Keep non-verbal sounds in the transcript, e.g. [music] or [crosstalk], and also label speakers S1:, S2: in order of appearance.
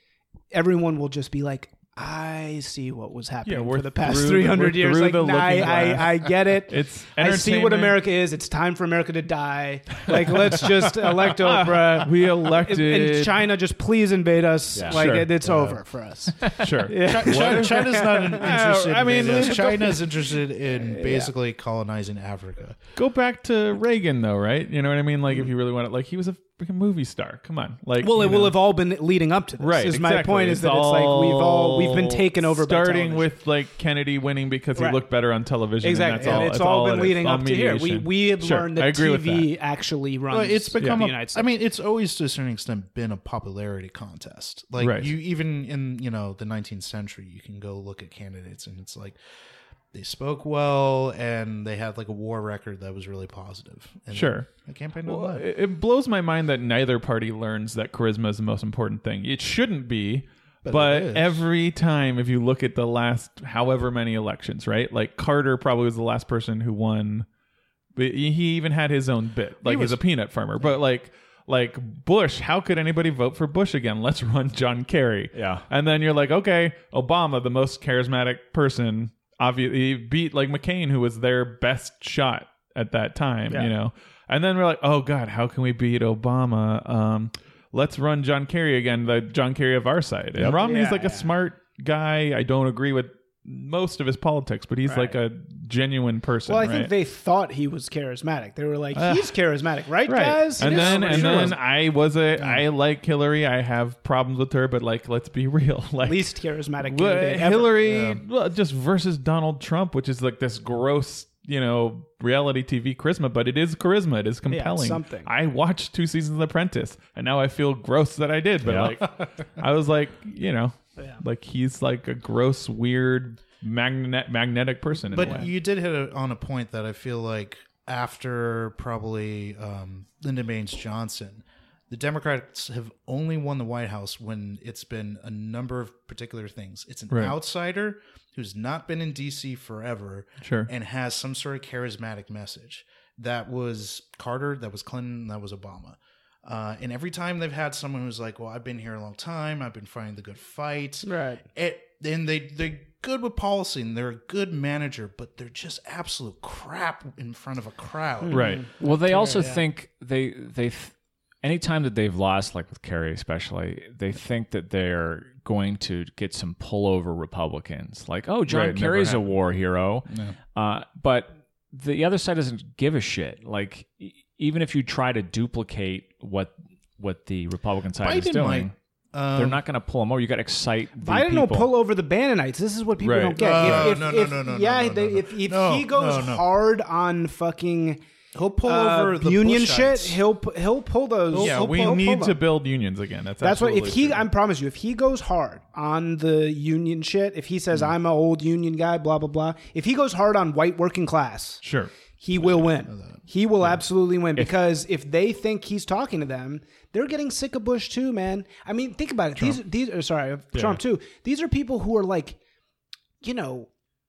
S1: everyone will just be like, I see what was happening
S2: Yeah, we're
S1: for the past
S2: through the-
S1: three hundred
S2: we're
S1: years.
S2: through
S1: Like,
S2: the
S1: nah, I,
S2: looking glass.
S1: I I get it.
S2: [laughs] It's
S1: I see what
S2: entertainment.
S1: America is. It's time for America to die. Like, let's just elect
S2: [laughs]
S1: Oprah.
S2: we
S1: And-
S2: elected
S1: And China just please invade us.
S3: Yeah.
S1: Like
S2: Sure.
S1: it, it's over for
S2: [laughs]
S1: us. [laughs]
S2: Sure.
S4: China, China's not in- interested.
S2: I
S4: I
S2: mean,
S4: mean,
S2: look at
S4: China's interested in basically colonizing Africa.
S2: Go back to Reagan though, right? You know what I mean? Like if you really want it, like he was a freaking movie star. Come on, like
S1: Mm-hmm. Well,
S2: you
S1: it will
S2: know.
S1: have all been leading up to this.
S2: Right,
S1: Is my
S2: exactly.
S1: point is that it's like we've all we've been taken over. by
S2: Starting
S1: television.
S2: with like Kennedy winning because he
S1: Right.
S2: looked better on television.
S1: Exactly.
S2: and that's all.
S1: it's,
S2: that's
S1: all,
S2: it
S1: been
S2: is.
S1: leading
S2: All
S1: up to here. We
S2: mediation.
S1: we have
S2: Sure,
S1: learned that
S2: I agree with
S1: TV actually runs.
S4: Well, it's become
S1: Um, the
S4: a-
S1: United States.
S4: I mean, it's always to a certain extent been a popularity contest. Like
S2: Right.
S4: you even in, you know, the 19th century, you can go look at candidates and it's like they spoke well and they had like a war record that was really positive. And
S2: Sure.
S4: The campaign
S2: Well,
S4: well,
S2: it it blows my mind that neither party learns that charisma is the most important thing. It shouldn't be, but,
S4: it is.
S2: every time, if you look at the last however many elections, right? Like Carter probably was the last person who won. But he he even had his own bit, like he's a peanut farmer. But like, like Bush, how could anybody vote for Bush again? Let's run John Kerry.
S3: Yeah.
S2: and then you're like, okay, Obama, the most charismatic person, obviously beat like McCain, who was their best shot at that time. You know, and then we're like, oh god, how can we beat Obama? Um, let's run John Kerry again, the John Kerry of our side. And Romney's
S1: Yeah,
S2: like
S1: yeah.
S2: a smart guy. I don't agree with most of his politics, but he's like a genuine person.
S1: well, I
S2: right?
S1: think they thought he was charismatic. They were like, he's charismatic, right, guys?
S2: and
S1: It is
S2: then
S1: so
S2: and
S1: true.
S2: then I was a I like Hillary. I have problems with her, but like let's be real. [laughs] Like
S1: least charismatic
S2: wha-
S1: candidate ever.
S2: Hillary well, just versus Donald Trump, which is like this gross, you know, reality TV charisma, but it is charisma. It is compelling.
S1: something.
S2: I watched two seasons of The Apprentice, and now I feel gross that I did, but like I was like, you know, Like he's like a gross, weird, magnet magnetic person. In a
S4: But
S2: way.
S4: you did hit a, on a point that I feel like after probably um, Lyndon Baines Johnson, the Democrats have only won the White House when it's been a number of particular things. It's an
S2: Right.
S4: outsider who's not been in D.C. forever
S2: Sure.
S4: and has some sort of charismatic message. That was Carter, that was Clinton, that was Obama. Uh, and every time they've had someone who's like, "Well, I've been here a long time. I've been fighting the good fight
S1: Right.
S4: it and they they're good with policy and they're a good manager, but they're just absolute crap in front of a crowd.
S2: right.
S3: Well, they also think they they th- anytime that they've lost, like with Kerry especially, they think that they're going to get some pullover Republicans, like oh John
S2: Right, never
S3: Kerry's a
S2: happened.
S3: war hero, uh, but the other side doesn't give a shit. Like e- even if you try to duplicate what what the Republican side is
S4: Biden
S3: doing,
S4: might,
S3: they're
S4: Um,
S3: not going to pull them over. You got to excite. The
S1: Biden will
S3: people.
S1: pull over the Bannonites. This is what people
S2: Right.
S1: don't get.
S4: No,
S1: if, if,
S4: Oh, no, no,
S1: if-
S4: no, no, no,
S1: yeah,
S4: no, no,
S1: they-
S4: no.
S1: if, if
S4: No,
S1: he goes
S4: no, no.
S1: hard on fucking
S4: He'll pull
S1: uh,
S4: over the
S1: union
S4: Bushites.
S1: shit, he'll pu- he'll pull those.
S2: yeah,
S1: he'll
S2: we
S1: pull- he'll
S2: need
S1: pull
S2: to
S1: them.
S2: build unions again. That's
S1: That's what if
S2: absolutely
S1: he.
S2: true.
S1: I promise you, if he goes hard on the union shit, if he says I'm an old union guy, blah blah blah. If he goes hard on white working class,
S2: sure.
S1: he will win. He will absolutely win because if they think he's talking to them, they're getting sick of Bush too, man. I mean, think about it. These these are sorry, of Trump too. These are people who are like, you know,